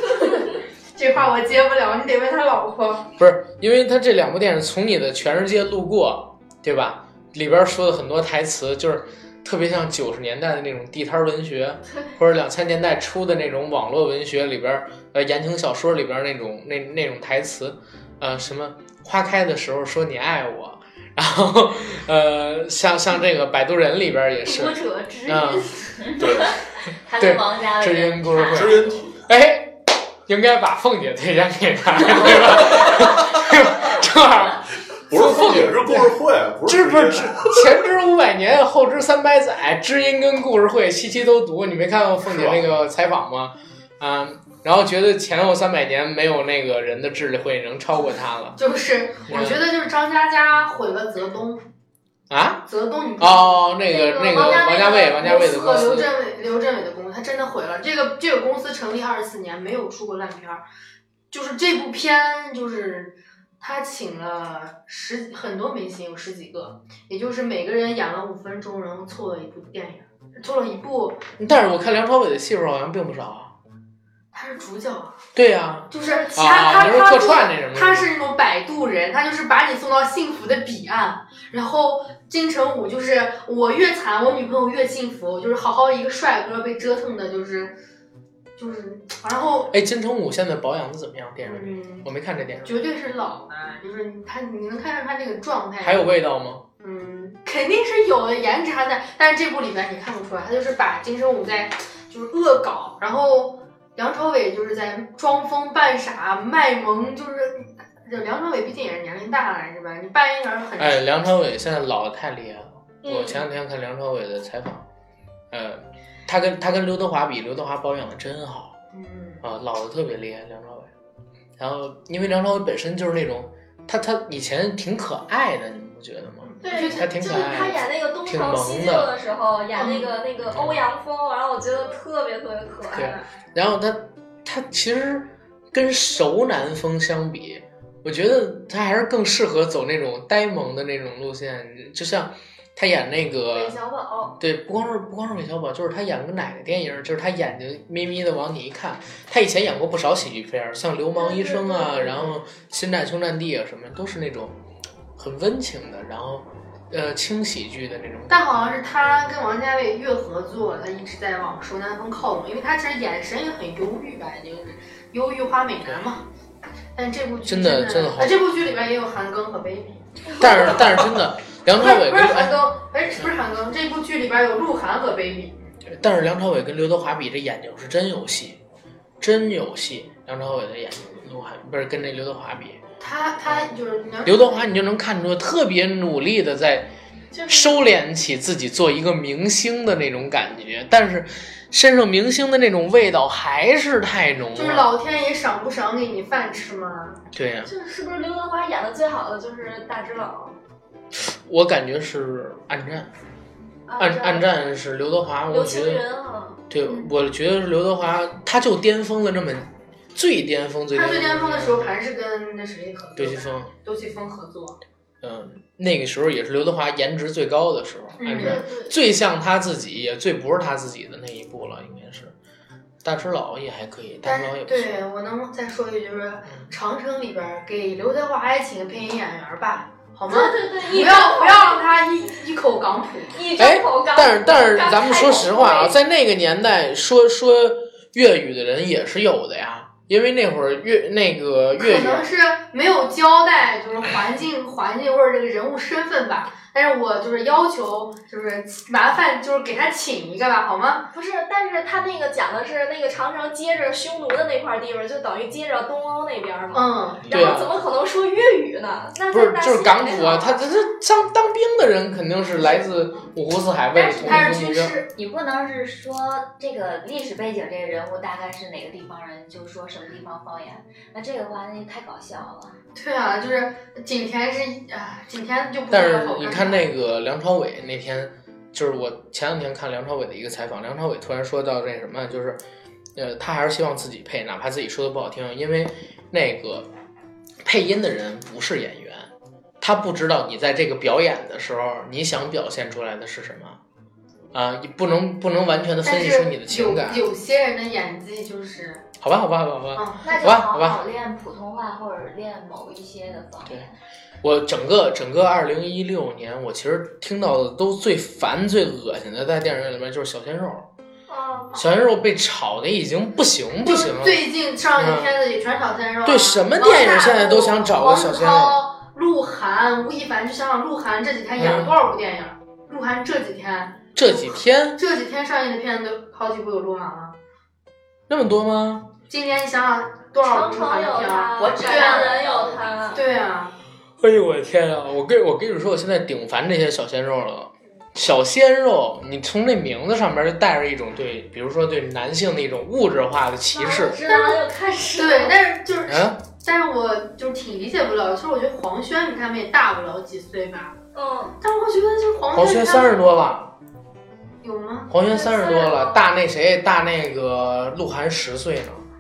这话我接不了，你得问他老婆。不是，因为他这两部电影从你的全世界路过，对吧？里边说的很多台词就是特别像九十年代的那种地摊文学，或者两千年代初的那种网络文学里边，呃，言情小说里边那种那那种台词，呃，什么花开的时候说你爱我，然后后呃，像像这个《摆渡人》里边也是读，者知嗯音， 对，他对跟王家知卫音故事会知音体哎，应该把凤姐推荐给他，对吧？ 正好不是凤姐是故事会，不知是不知知音前知五百年，后知三百载，知音跟故事会期期都读。你没看过凤姐那个采访吗？啊，然后觉得前后三百年没有那个人的智慧能超过他了就是我觉得就是张嘉佳毁了泽东，啊！泽东你哦，那个那个王家卫，王家卫的公公刘司，镇伟，刘镇伟的公司，他真的毁了这个这个公司成立二十四年没有出过烂片儿，就是这部片就是他请了十很多明星，有十几个，也就是每个人演了五分钟，然后凑了一部电影，凑了一部，但是我看梁朝伟的戏份好像并不少啊。他是主角啊。对呀、就是他啊他你说他客不串那什么的他是那种摆渡人，他就是把你送到幸福的彼岸。然后金城武就是我越惨，我女朋友越幸福，就是好好一个帅哥被折腾的，就是就是，然后哎，金城武现在保养的怎么样？电视剧嗯，我没看这电视剧，绝对是老的，就是他你能看出他那个状态，还有味道吗？嗯，肯定是有的，颜值还在，但是这部里面你看不出来，他就是把金城武在就是恶搞，然后梁朝伟就是在装疯扮傻、卖萌，就是就梁朝伟毕竟也是年龄大了，是吧？你扮演点很、哎，梁朝伟现在老的太厉害了。嗯我前两天看梁朝伟的采访，呃，他跟他跟刘德华比，刘德华保养的真好嗯，啊，老的特别厉害，梁朝伟。然后，因为梁朝伟本身就是那种，他他以前挺可爱的，你们不觉得吗？对，还挺就可是爱他演那个《东成西就》的时候，嗯演那个那个欧阳锋，然后我觉得特别特别可爱。然后他他其实跟熟男风相比，我觉得他还是更适合走那种呆萌的那种路线，就像他演那个韦小宝，对，不光是不光是韦小宝，就是他演个哪个电影儿，就是他眼睛眯眯的往你一看。他以前演过不少喜剧片儿，像《流氓医生》啊，对对对对然后《新战兄战弟》啊，什么都是那种很温情的，然后呃轻喜剧的那种。但好像是他跟王家卫越合作，他一直在往熟男风靠拢，因为他其实眼神也很忧郁吧，就是忧郁花美男嘛。但这部剧真的真真的好啊，这部剧里面也有韩庚和 baby。但是但是真 的，梁不朝是伟不跟是韩哎，庚，哎，不是韩庚，这部剧里边有鹿晗和 baby，但是梁朝伟跟刘德华比，这眼睛是真有戏，真有戏。梁朝伟的眼睛，刘海不是跟那刘德华比，他他就是你要啊刘德华你就能看出特别努力的在就是收敛起自己做一个明星的那种感觉，但是身上明星的那种味道还是太浓就是了。老天爷赏不赏给你饭吃嘛？对呀、就是是不是刘德华演的最好的就是大只佬？我感觉是暗战，啊暗暗，战是刘德华，我刘觉青得云啊，对，我觉得是刘德华，他就巅峰了这么最巅峰最他最巅峰的时候就是还是跟那谁合作的，刘奇峰，刘奇峰合作，嗯，那个时候也是刘德华颜值最高的时候，嗯暗对战对，最像他自己，也最不是他自己的那一部了，应该是。大只佬也还可以，大但只佬也是不错。对我能再说一句，就是嗯长城里边给刘德华也请个配音演员吧，好吗？对对对，不要不要让他一一口港普，一哎张口刚，但是但是，刚咱们开说口实话啊，对在那个年代说说粤语的人也是有的呀，因为那会儿粤那个粤可语能是没有交代，就是环境、环境或者这个人物身份吧。但是我就是要求，就是麻烦，就是给他请一个吧，好吗？不是，但是他那个讲的是那个长城接着匈奴的那块地方，就等于接着东欧那边嘛。嗯，对然啊后怎么可能说粤语呢？那不是那就是港普啊，西他北他他当当兵的人肯定是来自五湖四海，为了统但是一中他是国军标。师，你不能是说这个历史背景，这个人物大概是哪个地方人，就说什么地方方言，那这个的话那就太搞笑了。对啊，就是景甜是啊，景甜就不但太是好看。你看那个梁朝伟那天，就是我前两天看梁朝伟的一个采访，梁朝伟突然说到那什么，就是，呃，他还是希望自己配，哪怕自己说的不好听，因为那个配音的人不是演员，他不知道你在这个表演的时候你想表现出来的是什么，啊、你不能不能完全的分但析是出你的情感，有有些人的演技就是，好吧，好吧，好吧，好吧。啊，那好就吧好好吧好练普通话或者练某一些的方言。我整个整个二零一六年，我其实听到的都最烦、最恶心的，在电影院里面就是小鲜肉。啊，小鲜肉被炒的已经不行不就行嗯是了。最近上映片子里全小鲜肉啊，对什么电影现在都想找个小鲜肉王大陆王涛鹿晗、吴亦凡，就想想鹿晗这几天演嗯了多少部电影？鹿晗这几天这几天这几天上映的片子都好几部有鹿晗了。那么多吗？今年你想想多少长部鹿城晗有的片儿？他，我只对啊感人有他，对啊，哎呦我的天啊！我跟我跟你说，我现在顶烦这些小鲜肉了。小鲜肉，你从这名字上面就带着一种对，比如说对男性的一种物质化的歧啊视。直男又开始对，但是就是，嗯，但是我就是挺理解不了。其实我觉得黄轩你看他们也大不了几岁吧，嗯，但是我觉得就黄黄轩他三十多了，有吗？黄轩三十多了，大那谁大那个鹿晗十岁呢。